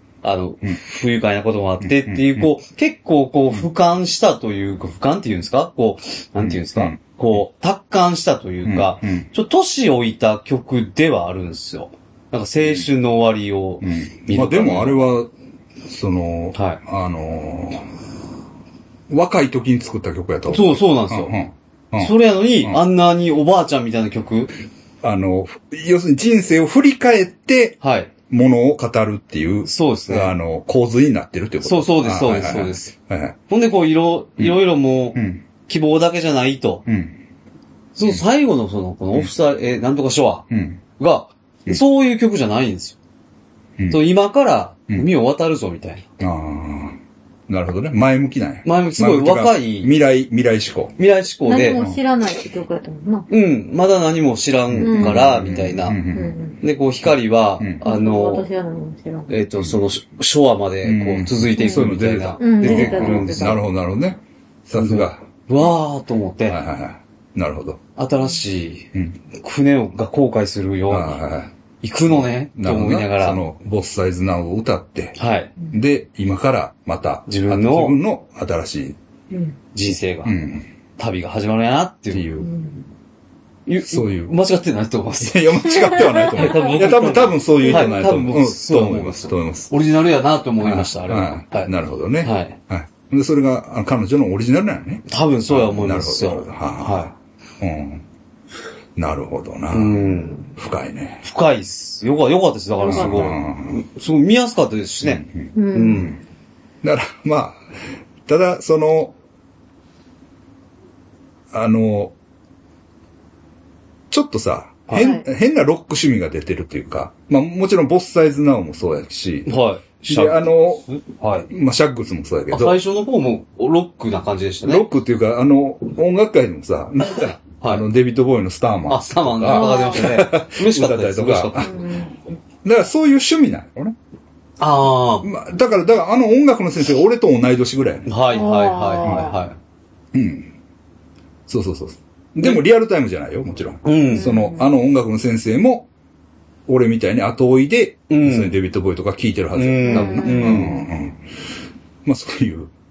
あの、うん不愉快なこともあってっていう、こう、結構こう、俯瞰したというか、俯瞰っていうんですかこう、なんていうんですうかんこう、達観したというかう、ん。ちょっと年老いた曲ではあるんですよ。なんか青春の終わりをう。ん見るまあでもあれは、その、はいあのー若い時に作った曲やと思そう、そうなんですよ。うんうんそれやのに、うんあんなにおばあちゃんみたいな曲あの、要するに人生を振り返って、はい。ものを語るっていう、そうですね。あの、構図になってるってことそう、そうです、そうです、あそうで。す。はいはいはいはいはいほんで、こう、いろ、いろいろもうう、ん。希望だけじゃないと。うん。その最後のその、このオフサイ、えー、なんとかショアうん。がう、んそういう曲じゃないんですよ。うんそう今からうん海を渡るぞみたいな。ああ。なるほどね。前向きなんや。前向きすごい前向きが若い未来、未来思考。未来志向何で、も知らないって曲やったもんな。うん、まだ何も知らんから、みたいなうん。うんうん。で、こう、光はうん、あの私、は何も知らん。えっと、その、ショアまで、こう、続いていくみたいな。うん出て出くてたるん出でてすたなよ。るほど、なるほどね。さすが。はわーと思っいては、いはい。なるほど。新しいうん。船をが後悔するようはいはいに、はい。行くのね、となるほ思いどなねがら、その、ボスサイズナウを歌って、はい、で、今からまた、自分のあ自分の新しい、うん。人生がう、ん、旅が始まるなってっいて。うういう。ん。ゆそういう間違ってないと思います。いや、間違ってはないと思う。いや、多分、多分そういう人ないと思う。はい多分僕うんそうと思思いいまますす、と思います。オリジナルやなと思いました、あれは。はいはい。なるほどね。はい。はい。で、それが、あの彼女のオリジナルなのね。多分そうや思いますよ。なるほどははうん。なるほどな。い。うん。深いね。深いっす。よか、よかったです。だからすごい。うんすごい見やすかったですしね。う。うんん。だから、まあ、ただ、その、あの、ちょっとさ、は変、変なロック趣味が出てるというか、まあもちろんボスサイズナウもそうやし、はい。で、あの、はい。まあシャッグスもそうやけあど、最初の方もロックな感じでしたロねッ。クっていうか、あの、音楽界でもさ、なんか、はいあの、デビッド・ボーイのスターマン。あ、スターマンが上がってましたね。嬉しかったです。歌嬉っしたかりとっかた。だからそういう趣味なのね。ああ。はいまあ、だから、だからあの音楽の先生が俺と同い年ぐらいやね。はいはいはうん。そうそうそう。でもリアルタイムじゃないよ、もちろん。いはい。うん。その、あの音楽の先生も、俺みたいに後追いで、うんそのデビッド・ボーイとか聴いてるはず。うん多分なうんうんうんまあそういう、